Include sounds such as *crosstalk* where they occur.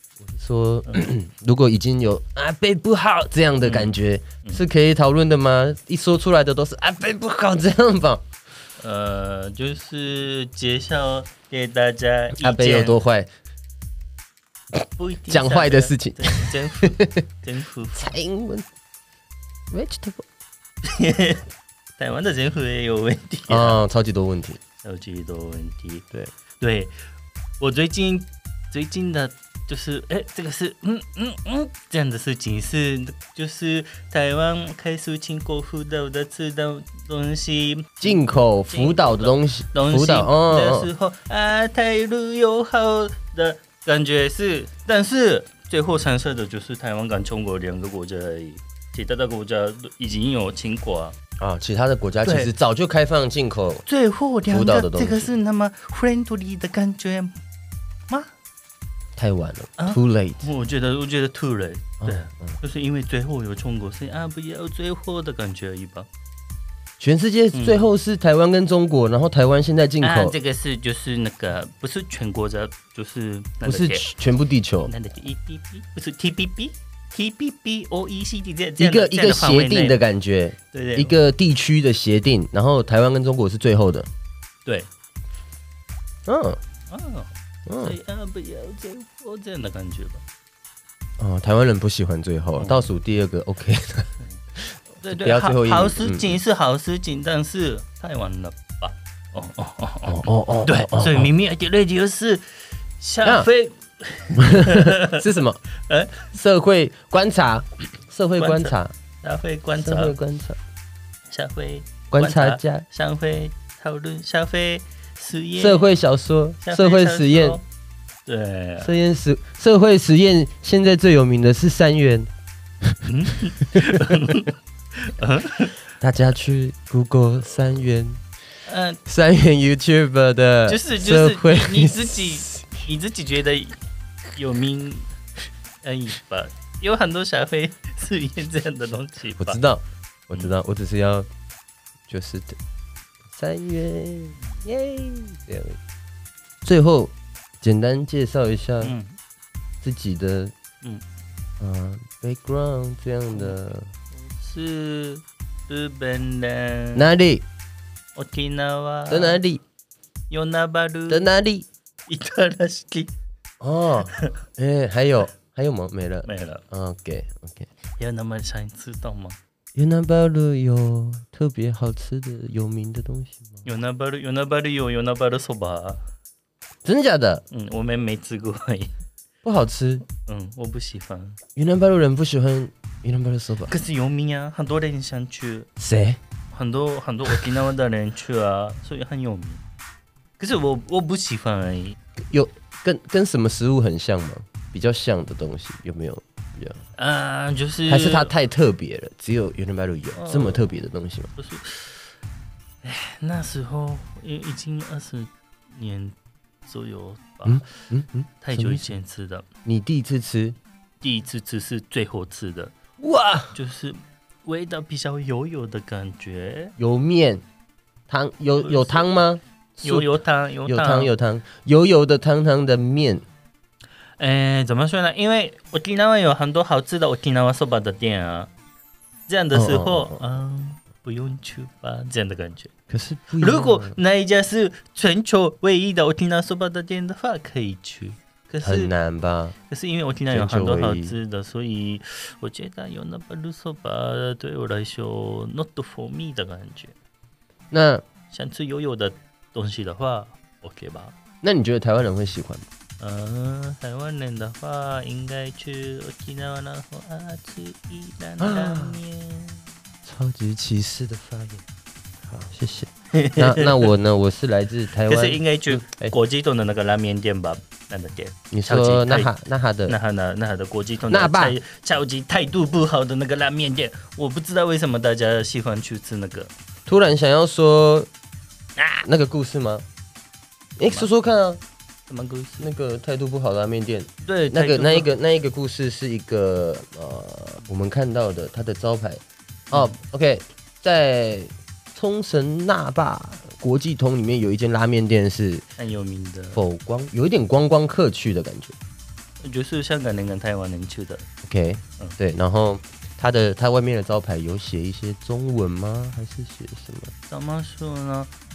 说嗯 *clears throat* 如果已经有阿贝不好这样的感觉，嗯是可以讨论的吗？一说出来的都是阿贝不好这样吧？呃，就是介绍给大家意见阿贝啊有多坏？不一定讲坏的事情对，政府 *laughs* 政府蔡英文，vegetable 台湾的政府也有问 *laughs* 题啊，啊、超级多问题。超级多问题。对 *laughs* 对，我最近最近的，就是哎，这个是嗯嗯嗯这样的事情是，就是台湾开始进口辅导的吃的东西，进口辅导的东西，东辅西导，的时哦，候、啊，台陆友好的感觉是，但是最后产生的就是台湾跟中国两个国家而已，其他的国家都已经有清国、啊。啊，其他的国家其实对早就开放进口，最后两辅导的个东这西个是那么 friendly 的感觉吗？太晚了、啊 t o o late。我觉得，我觉得突然，对，嗯嗯就是因为最后有中国，所以啊，不要最后的感觉而已吧。全世界最后是台湾跟中国，然后台湾现在进嗯啊口、，这个是就是那个不是全国的，就是那不个是给全部地球，那个 E B B 不是 T B B T B B O E C D 这样一这样的个一这样个的范围协定的内，感觉，对对一个地区的协定，然后台湾跟中国是最后的。对，嗯哦，所嗯以啊，不要最后这样的感觉吧。哦，台湾人不喜欢最后嗯倒数第二个 OK 对不对，要最后一嗯好名好事情是好事情，但是太晚了吧？哦哦哦哦，哦哦哦，对哦，所以明明 r a d 是下飞 *laughs* 是什么？哎社会观察，社会观察，下飞观察社，会观察，下飞观察家，上飞讨论，下飞实验，社会小说下，飞社会探实验索，，对，实验实社会实验，现在最有名的是三元。大家去 Google 三元嗯，三元 YouTube 的就是就社是会你你自己你自己觉得有名而已吧，有很多小飞是演这样的东西我吧知？道，我知道，我只是要就是的三月耶这样。最后简单介绍一下嗯，自己的嗯嗯呃 background 这样的是日本的哪里沖縄在哪里与那原原在原哪里新しき哦，哎、还有还有吗？没了。没了。 OK OK。有那么想知道吗？云南巴鲁有特别好吃的有名的东西吗？有那巴鲁有那巴鲁有有那巴鲁そば。真的假的？嗯，我们没吃过而已。不好吃。嗯，我不喜欢。云南巴鲁人不喜欢云南巴鲁 soba。可是有名啊，很多人想去，谁？很多很多沖縄的人去啊，所以很有名。可是我我不喜欢而已。有跟跟什么食物很像吗？比较像的东西有没有？比较啊、就是还是它太特别了，只有云南白鹭有、哦这么特别的东西吗？不是，哎，那时候已已经二十年左右吧，嗯嗯嗯，太久以前吃的，你第一次吃，第一次吃是最后吃的，哇，就是味道比较油油的感觉，有面汤有有汤吗？油是油汤油有汤汤有汤，油油的汤汤的面，哎，怎么说呢？因为沖縄有很多好吃的沖縄そば的店啊，这样的时候，哦哦哦嗯，不用去吧，这样的感觉。可是不一样啊如果那一家是全球唯一的沖縄そば的店的话，可以去。可很是，难吧？可是因为我听到有很多全球好唯一吃的，所以我觉得有那巴鲁そば对我来说 not for me 的感觉。那想吃油油的东西的话，OK 吧？那你觉得台湾人会喜欢吗？嗯，台湾人的话，应该去沖縄然后啊吃一兰拉面。超级歧视的发言。好，谢 *laughs* 谢。那那我呢？我是来自台可是湾，应该去哎国际洞的那个拉面店吧，那个店，你超级说那太哈哎那哈的那哈那那哈的国际洞那的吧态超级态度不好的那个拉面店，我不知道为什么大家喜欢去吃那个。突然想要说啊那个故事吗？哎、说说看啊，什么故事？那个态度不好的拉面店，对，那个态度不好那一个那一个故事是一个呃，我们看到的它的招牌哦、o k 在冲绳那霸国际通里面有一间拉面店是很哎有名的，否光，有一点观光客去的感觉就是香港人跟台湾人去的。 ，OK，、嗯对，然后它的它外面的招牌有写一些中文吗？还是写什么？怎么说呢？